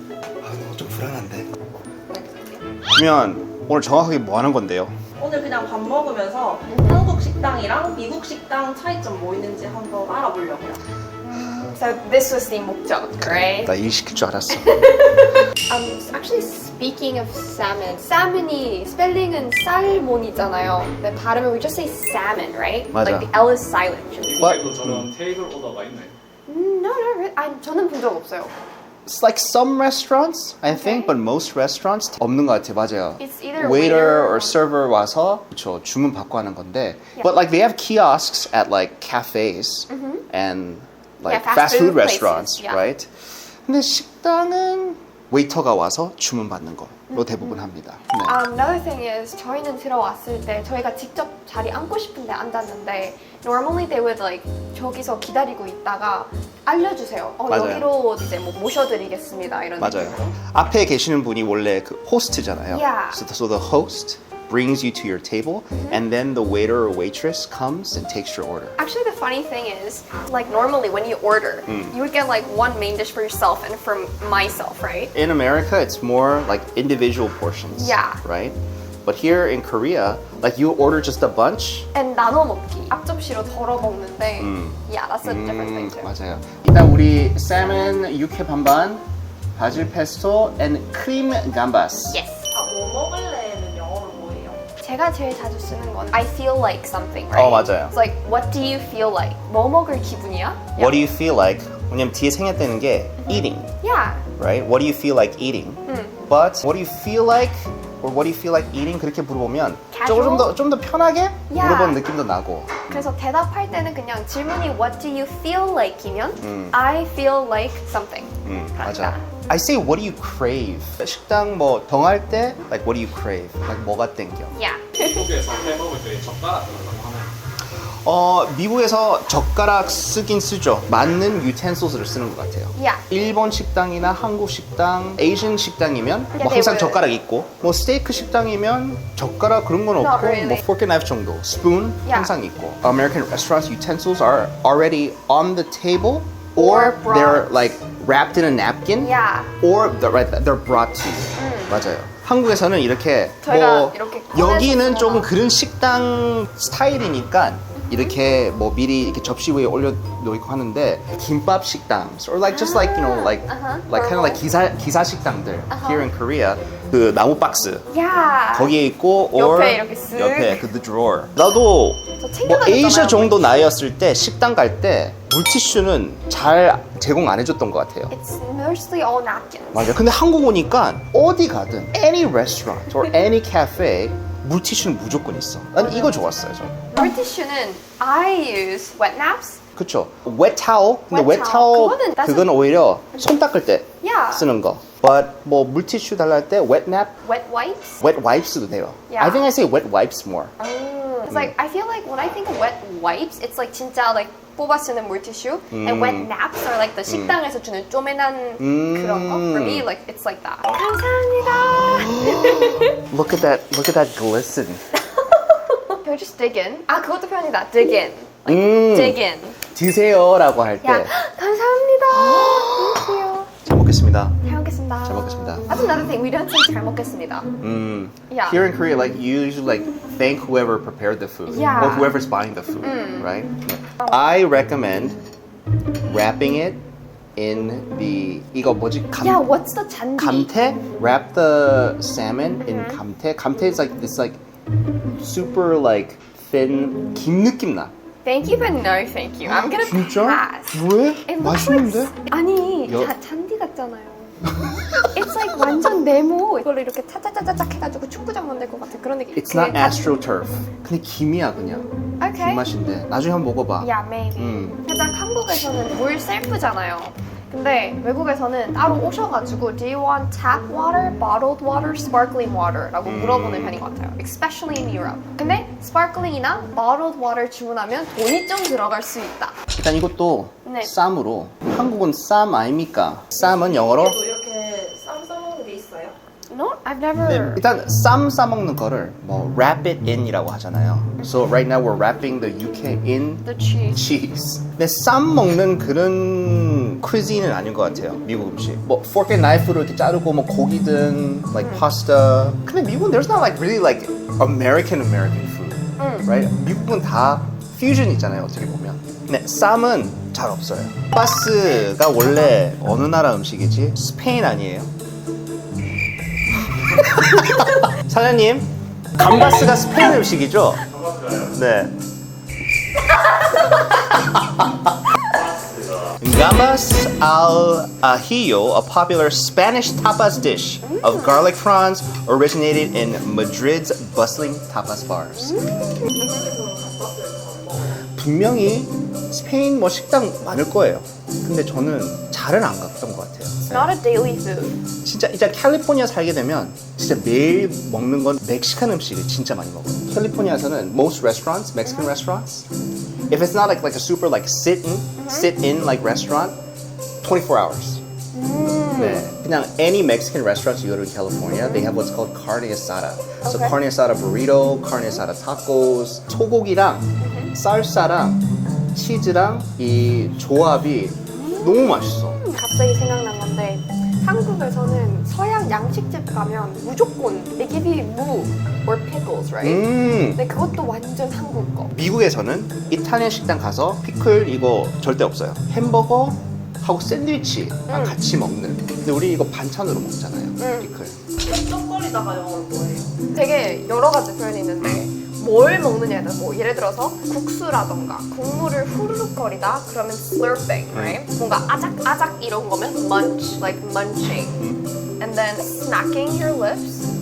아, 좀 불안한데. 그러면 오늘 정확하게 뭐 하는 건데요? 오늘 그냥 밥 먹으면서 한국 식당이랑 미국 식당 차이점 뭐 있는지 한번 알아보려고요 So this was the mukjeok, right? 나 일시킬 Um, actually speaking of salmon, salmon이 spelling은 쌀몬이잖아요. 근데 발음은 we just say salmon, right? 맞아. Like the L is silent. But- 저는 테이블 오더가 있나요? No, no, re- 아, 저는 본적 It's like some restaurants, I think, but most restaurants 없는 것 같아요. 맞아요. It's either waiter or server 와서 저 주문 받고 하는 건데. Yeah. But like they have kiosks at like cafes mm-hmm. and like Mm-hmm. Yeah, fast fast, food food places, restaurants yeah. right 근데 식당은 웨이터가 와서 주문 받는 Mm-hmm. 대부분 합니다 네. Um, another thing is 저희는 들어왔을 때 저희가 직접 자리 앉고 싶은데 앉았는데 normally they would like 저기서 기다리고 있다가 알려주세요. 어, 맞아요. 여기로 이제 뭐 모셔드리겠습니다 이런 맞아요 느낌으로. 앞에 계시는 분이 원래 그 호스트잖아요 Yeah. so, so the host brings you to your table, mm -hmm. and then the waiter or waitress comes and takes your order. Actually, the funny thing is, like normally when you order, mm. you would get like one main dish for yourself and for myself, right? In America, it's more like individual portions. Yeah. Right? But here in Korea, like you order just a bunch. And 나눠 먹기. 앞접시로 덜어 먹는데. 음. Yeah, that's a different thing too. 맞아요. 일단 우리 salmon 육회 반반, 바질 페스토, and cream gambas. Yes. 아뭐 먹을래? 제가 제일 자주 쓰는 건 I feel like something, right? 어, 맞아요. It's like what do you feel like? 뭐 먹을 기분이야? What do you feel like? 왜냐면 뒤에 생략되는 게 mm-hmm. eating, Yeah. right? What do you feel like eating? Mm. But what do you feel like? or what do you feel like eating? 그렇게 물어보면 Casual? 조금 더 좀 더 편하게 Yeah. 물어보는 느낌도 나고. 그래서 대답할 때는 그냥 질문이 What do you feel like이면 I feel like something. 음, 맞아. I say what do you crave? 식당 뭐 정할 때 like what do you crave? like 뭐가 땡겨? Yeah. 미국에서 회 먹을 때 젓가락 들어가고 하나요? 어 미국에서 젓가락 쓰긴 쓰죠. 맞는 유텐소스를 쓰는 것 같아요. Yeah. 일본 식당이나 한국 식당, 에이전 식당이면 Yeah, 뭐 they 항상 would. 젓가락 있고 뭐 스테이크 식당이면 젓가락 그런 건 Not 없고 really. 뭐 fork and knife 정도, spoon Yeah. 항상 있고. American restaurants utensils are already on the table or, Or brought. they're like wrapped in a napkin Yeah. or they're, right, they're brought to you. 맞아요. 한국에서는 이렇게 저희가 뭐 이렇게 꺼내서 여기는. 조금 그런 식당 스타일이니까 이렇게 뭐 미리 이렇게 접시 위에 올려 놓고 하는데 김밥 식당 or like just like you know like Uh-huh. like kind of like 기사 기사 식당들 here in Korea 그 나무 박스 Yeah. 거기에 있고 or 옆에 이렇게 쓱. 옆에 그 the drawer 나도 저 뭐 챙겨다녔잖아요. 에이셔 정도 나이였을 때 식당 갈 때 물티슈는 잘 제공 안 해줬던 것 같아요. It's mostly all napkins. 맞아. 근데 한국 오니까 어디 가든 any restaurant or any cafe 물티슈는 무조건 있어. 난 이거 좋았어요. 저. 물티슈는 I use wet naps. 그쵸? wet towel. 근데 Wet towel. towel 그거는 따뜻- 그건 오히려 손 닦을 때 Yeah. 쓰는 거. But 뭐 물티슈 달라 할때 wet nap, Wet wipes? wet wipes도 돼요. Yeah. I think I say wet wipes more. Oh, it's like I feel like when I think of wet wipes, it's like 진짜 like 뽑아 쓰는 물티슈 and wet naps are like the 식당에서 주는 쪼매난 그런 거. For me, like it's like that. 감사합니다. Look at that, look at that glisten. Can we just dig in? 아 그것도 표현이다. Dig in. Like 음. dig in. 드세요라고 할 때. 야 감사합니다. That's another thing. We don't say 잘 먹겠습니다. Mm. Yeah. Here in Korea, like you usually like thank whoever prepared the food yeah. or whoever's buying the food, mm. right? Yeah. I recommend wrapping it in the 이거 뭐지? 감, yeah, what's the 잔디? 감태? Wrap the salmon mm-hmm. in 감태. 감태 is like this like super like thin 김 느낌 나. Thank you, but no, thank you. I'm gonna 진짜? pass. 왜? It looks 맛있는데? like... 아니, 여... 잔디 같잖아요. It's like 완전 네모. 이걸로 이렇게 차차차차짝 해가지고 축구장 만들 것 같은 그런 느낌. It's not 그게 다- astroturf. 근데 김이야 그냥. Okay. 김 맛인데. 나중에 한번 먹어봐. Yeah, maybe. 음. 살짝 한국에서는 물 셀프잖아요. 근데 외국에서는 따로 오셔가지고 Do you want tap water, bottled water, sparkling water? 라고 음. 물어보는 편인 것 같아요. Especially in Europe. 근데 sparkling이나 bottled water 주문하면 돈이 좀 들어갈 수 있다. 일단 이것도 네. 쌈으로 한국은 쌈 아닙니까? 쌈은 영어로 또 이렇게 I've never. 일단 쌈 싸먹는 거를 뭐 wrap it in이라고 하잖아요. So right now we're wrapping the UK in The cheese. cheese. 근데 쌈 먹는 그런 cuisine은 아닌 것 같아요. 미국 음식. 뭐 fork and knife로 이렇게 자르고 뭐 고기든 like pasta. 근데 미국은 there's not like really like American American food, right? 미국은 다 fusion 있잖아요. 어떻게 보면. 근데 쌈은 잘 없어요. 바스가 원래 어느 나라 음식이지? 스페인 아니에요? 사장님, 감바스가 스페인 음식이죠? 네. Gambas al ajillo, a popular Spanish tapas dish of garlic prawns, originated in Madrid's bustling tapas bars. 분명히 스페인 뭐 식당 많을 거예요. 근데 저는 잘은 안 갔던 것 같아요. Not a daily food. 진짜 이제 캘리포니아 살게 되면 진짜 매일 먹는 건 멕시칸 음식을 진짜 많이 먹어요. 캘리포니아에서는 most restaurants, Mexican restaurants, if it's not like like a super like sit in, sit in like restaurant, 24 hours. 네, 그냥 any Mexican restaurants you go to in California, they have what's called carne asada. So Okay. carne asada burrito, carne asada tacos, 소고기랑 쌀사랑 치즈랑 이 조합이 너무 맛있어. 갑자기 생각난 건데 한국에서는 서양 양식집 가면 무조건 they give you 무 or pickles, right? 음. 근데 그것도 완전 한국 거. 미국에서는 이탈리안 식당 가서 피클 이거 절대 없어요. 햄버거 하고 샌드위치랑 같이 먹는. 근데 우리 이거 반찬으로 먹잖아요. 피클. 쩍거리다가 영어로 뭐예요? 되게 여러 가지 표현이 있는데 뭘 먹느냐에 뭐 예를 들어서 국수라던가 국물을 후루룩거리다 그러면 slurping, right? 뭔가 아작아작 이런 거면 munch, like munching. And then snacking your lips.